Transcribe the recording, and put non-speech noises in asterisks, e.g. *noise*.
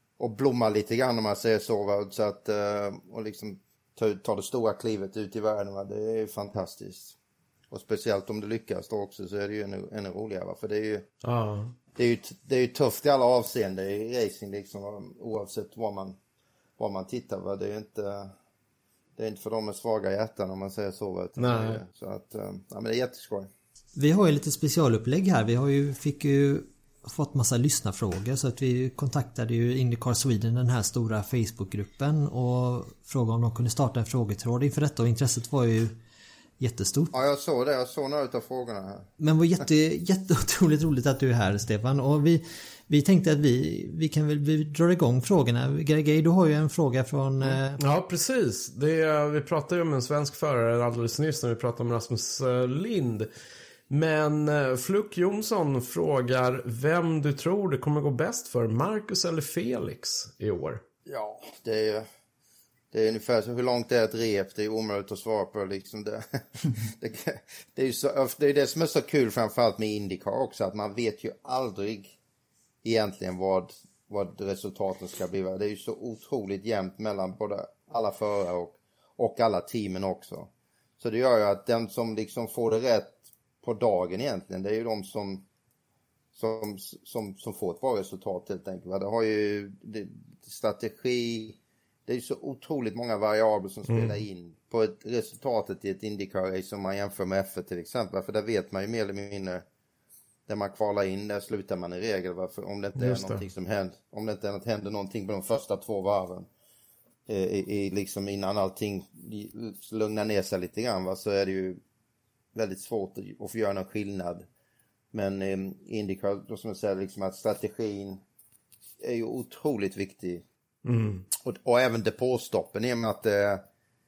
att blomma lite grann om man säger så. Va? så att, eh, och liksom ta, ta det stora klivet ut i världen. Va? Det är fantastiskt. Och speciellt om det lyckas då också så är det ju ännu, ännu roligare. Va? För det är ju, Ja. det är ju, det är ju tufft i alla avseenden i racing liksom. Oavsett var man, var man tittar. Va? Det är ju inte... Det är inte för dem med svaga hjärtan om man säger så. Nej. Så att, eh, ja men det är jätteskoj. Vi har ju lite specialupplägg här. Vi har ju, fick ju fått massa lyssnarfrågor så att vi kontaktade ju Indycar Sweden, den här stora Facebookgruppen och frågade om de kunde starta en frågetråd inför detta och intresset var ju jättestort. Ja, jag såg det. Jag såg några av frågorna här. Men var jätte, *laughs* jätteotroligt roligt att du är här Stefan och vi, vi tänkte att vi, vi kan väl, vi drar igång frågorna. Gregory, du har ju en fråga från... eh, Ja, precis. Det är, vi pratade ju om en svensk förare alldeles nyss när vi pratade om Rasmus eh, Lind. Men eh, Fluck Jonsson frågar vem du tror det kommer gå bäst för, Marcus eller Felix i år? Ja, det är ju... Det är ungefär så hur långt det är ett rep, det är omöjligt att svara på liksom det. *laughs* det, det är ju så, alltså, det är det som är så kul framförallt med Indycar också, att man vet ju aldrig egentligen vad, vad resultaten ska bli. Det är ju så otroligt jämnt mellan både alla förare och, och alla teamen också. Så det gör ju att den som liksom får det rätt på dagen egentligen, det är ju de som som, som, som får ett bra resultat helt enkelt. Det har ju det, strategi, det är så otroligt många variabler som mm. spelar in på ett, resultatet i ett Indycar-race som man jämför med F1 till exempel. För där vet man ju mer eller mindre, när man kvalar in, där slutar man i regel. Varför, om det inte Just är någonting det. som händer, om det inte händer någonting på de första två varven. I, i, liksom innan allting lugnar ner sig lite grann va, så är det ju väldigt svårt att, få göra någon skillnad. Men eh, Indycar, som jag säger, liksom att strategin är ju otroligt viktig. Mm. Och, och, även depåstoppen i och med att det,